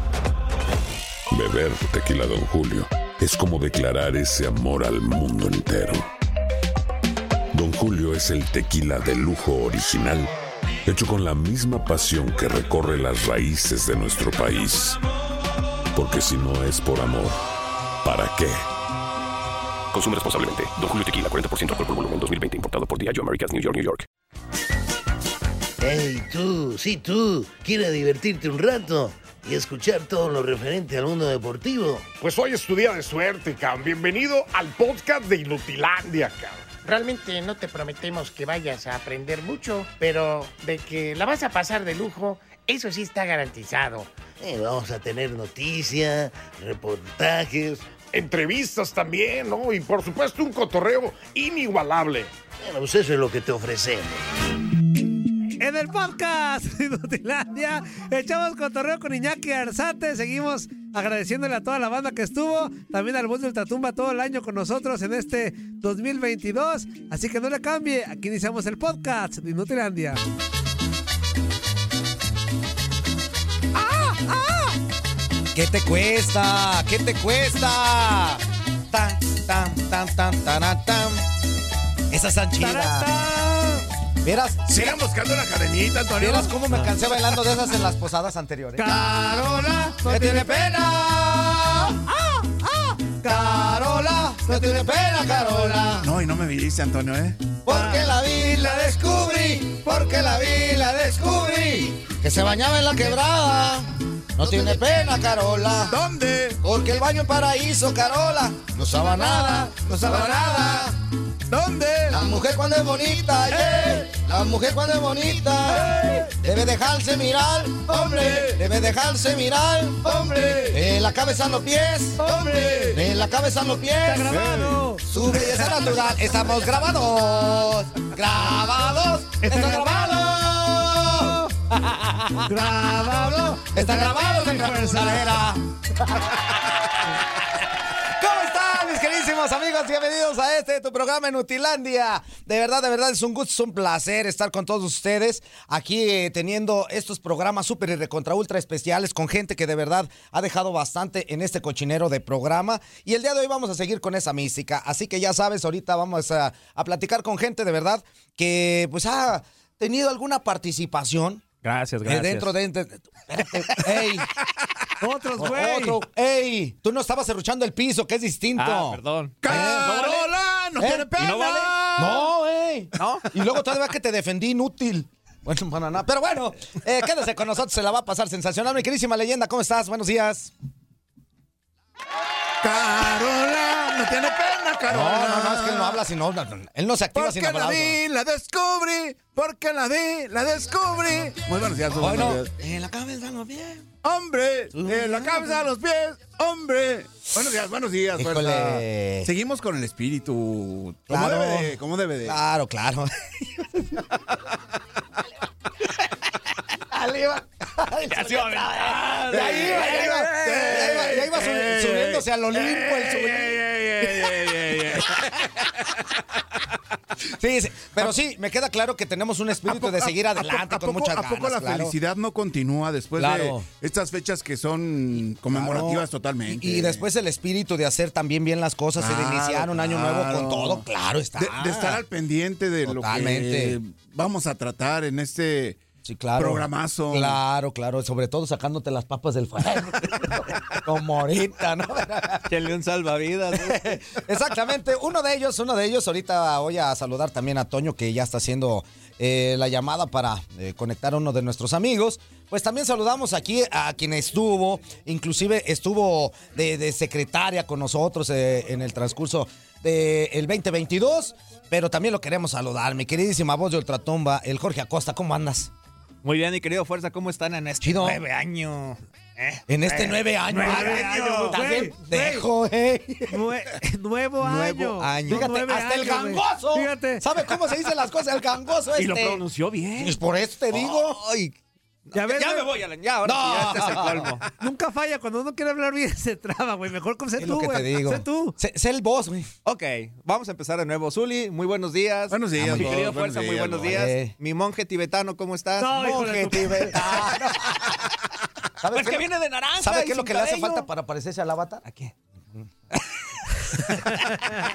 Beber tequila, Don Julio, es como declarar ese amor al mundo entero. Don Julio es el tequila de lujo original, hecho con la misma pasión que recorre las raíces de nuestro país. Porque si no es por amor, ¿para qué? Consume responsablemente. Don Julio Tequila, 40% alcohol por volumen, 2020. Importado por Diageo Americas, New York, New York. Hey, tú, sí, tú, ¿quieres divertirte un rato y escuchar todo lo referente al mundo deportivo? Pues hoy es tu día de suerte, cabrón. Bienvenido al podcast de Inutilandia, cabrón. Realmente no te prometemos que vayas a aprender mucho, pero de que la vas a pasar de lujo, eso sí está garantizado. Eh, vamos a tener noticias, reportajes. Entrevistas también, ¿no? Y por supuesto un cotorreo inigualable. Bueno, pues eso es lo que te ofrecemos. En el podcast Inutilandia echamos cotorreo con Iñaki Arzate. Seguimos agradeciéndole a toda la banda que estuvo, también al Voz de Ultratumba todo el año con nosotros en este 2022. Así que no le cambie, aquí iniciamos el podcast de Inutilandia. ¿Qué te cuesta? ¿Qué te cuesta? Tan, tan, tan, tan, tan, tan. Esas tan chidas. Verás, Sigan buscando la cadenita, Antonio. verás cómo me cansé bailando de esas en las posadas anteriores. Carola, no tiene pena. Ah, ah. Carola, no tiene pena, Carola. No, y no me viniste, Antonio, ¿eh? Porque la vi, la descubrí. Porque la vi, la descubrí. Que se bañaba en la quebrada. No tiene pena, Carola. ¿Dónde? Porque el baño en paraíso, Carola. No sabe nada, no sabe nada. ¿Dónde? La mujer cuando es bonita, yeah. la mujer cuando es bonita, debe dejarse mirar, hombre, debe dejarse mirar, hombre, de la cabeza a los pies, hombre, de la cabeza a los pies, grabado. su belleza natural, estamos grabados, grabados, está grabado, grabado, está grabado en la ¿Cómo están, mis queridísimos amigos? Bienvenidos a este tu programa en Utilandia. De verdad, de verdad, es un gusto, es un placer estar con todos ustedes aquí eh, teniendo estos programas súper y recontra ultra especiales con gente que de verdad ha dejado bastante en este cochinero de programa. Y el día de hoy vamos a seguir con esa mística. Así que ya sabes, ahorita vamos a, a platicar con gente de verdad que pues ha tenido alguna participación. Gracias, eh, gracias. Dentro de... de- ey, Otros, o- güey. otro, ey, tú no estabas cerruchando el piso, que es distinto. Ah, perdón. ¡Carola! ¡No ¿Eh? tiene ¿Y no pena! vale? No, ey. ¿No? Y luego todavía que te defendí inútil. Bueno, bueno, nada. Pero bueno, eh, quédese con nosotros, se la va a pasar sensacional. Mi querísima leyenda, ¿cómo estás? Buenos días. ¡Carola! ¡No tiene pena, No, Carola! no, no, es que él no habla sino. no, no, Él no se activa Porque sin la hablar. vi, la descubrí. Porque la vi, la descubrí. Muy buenos días, muy buenos Bueno, días. en la cabeza no bien. Hombre, de la cabeza a los pies, hombre. Buenos días, buenos días, Híjole. fuerza. Seguimos con el espíritu. ¿Cómo Claro. debe de? ¿Cómo debe de? Claro, claro. Ahí va. Ya se va a aventar. De ahí iba, ya iba, ya iba, ya iba subi- Ey, ey, subiéndose al Olimpo el subiendo. Sí, sí, pero sí, me queda claro que tenemos un ¿A espíritu poco- de seguir a- a adelante poco- a con poco- muchas ¿A ganas. poco la claro. felicidad no continúa después Claro. de estas fechas que son Claro. conmemorativas totalmente? Y, y después el espíritu de hacer también bien las cosas y Claro, de iniciar un año nuevo claro. con todo, claro está. De, de estar al pendiente de Totalmente. lo que vamos a tratar en este Sí, claro. programazo. Claro, claro, sobre todo sacándote las papas del fuego. Como ahorita, ¿no? Échenle un salvavidas. ¿no? Exactamente, uno de ellos, uno de ellos. Ahorita voy a saludar también a Toño, que ya está haciendo eh, la llamada para eh, conectar a uno de nuestros amigos. Pues también saludamos aquí a quien estuvo, inclusive estuvo de, de secretaria con nosotros eh, en el transcurso del 2022, pero también lo queremos saludar, mi queridísima voz de Ultratumba, el Jorge Acosta, ¿cómo andas? Muy bien, mi querido Fuerza, ¿cómo están en este Chido. nueve año? Eh, En este nueve años. nueve años, También güey, dejo, eh. Nue- nuevo año. Nuevo año. No, Fíjate, nueve hasta el años, güey. gangoso. Fíjate. ¿Sabe cómo se dicen las cosas? El gangoso este. Y lo pronunció bien. Pues por eso te digo. Ay, Ya ves, Ya güey, me voy, Alan. Ya, ahora No. sí, ya este es el colmo. Nunca falla. Cuando uno quiere hablar bien, se traba, güey. Mejor con- sé Es tú, lo que güey. te digo. Sé tú. Sé, sé el boss, güey. Ok, vamos a empezar de nuevo. Zuli, muy buenos días. Buenos días, Mi Bob, querido buenos Fuerza, muy días, buenos Bob. días. Eh. Mi monje tibetano, ¿cómo estás? No, hijo de monje tu- tibetano. ¿Sabes Pues que viene de naranja ¿Sabes y Ah, qué es lo sin que le hace cabello? falta para parecerse al avatar? ¿A qué?